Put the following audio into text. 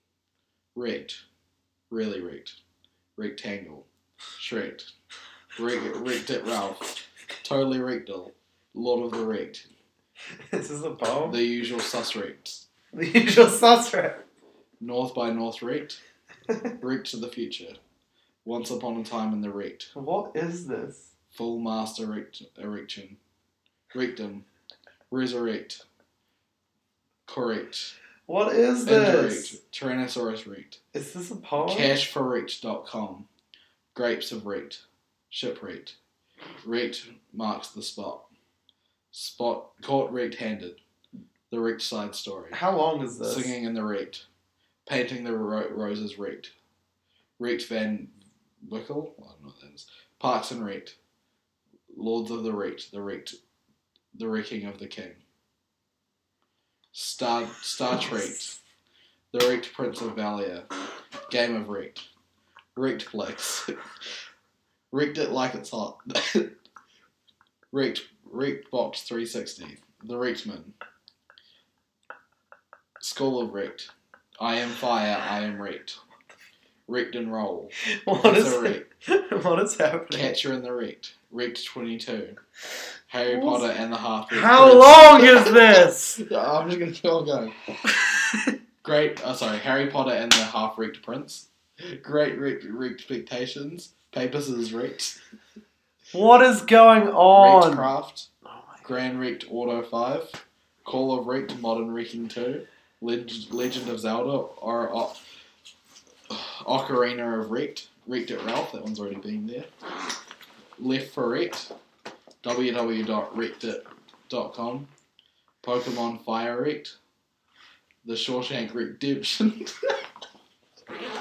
Rect. Really rect. Rectangle. Shreked. Rect, wrecked it, Ralph. Totally rectal. Lord of the wrecked. This is a poem. The usual suspects. The usual suspect. North by North wrecked. Wrecked to the future. Once upon a time in the wrecked. What is this? Full master rect, erection. Rectum. Resurrect. Correct. What is this? Indirect. Tyrannosaurus wrecked. Is this a poem? Cashforreach.com. Grapes of reet. Shipwrecked. Reet marks the spot. Spot caught reet handed. The reet side story. How long is this? Singing in the reet. Painting the ro- roses reet. Reet Van Wickle? I don't know what that is. Parks and Reet. Lords of the Reet. The Reet. The Wrecking of the King. Star, Star Trek. The Wrecked Prince of Valia. Game of Wrecked. Wrecked Flex. Wrecked it like it's hot. Wrecked, Wrecked Box 360. The Wrecked Man. School of Wrecked. I am fire, I am wrecked. Wrecked and roll. What It's is a it? wreck. What is happening? Catcher in the Wrecked. Wrecked 22. Harry What was- Potter and the Half How long is this? yeah, I'm just gonna keep on going. Great, oh sorry, Harry Potter and the Half Wrecked Prince. Great wrecked, wrecked expectations. Papers is wrecked. What is going Wrecked on? craft. Oh my God. Grand Wrecked Auto Five. Call of Wrecked Modern Wrecking Two. Leg- Legend of Zelda or o- Ocarina of Wrecked. Wrecked at Ralph. That one's already been there. Left for Wrecked. www.wreckedit.com. Pokemon Fire Wrecked. The Shawshank Redemption.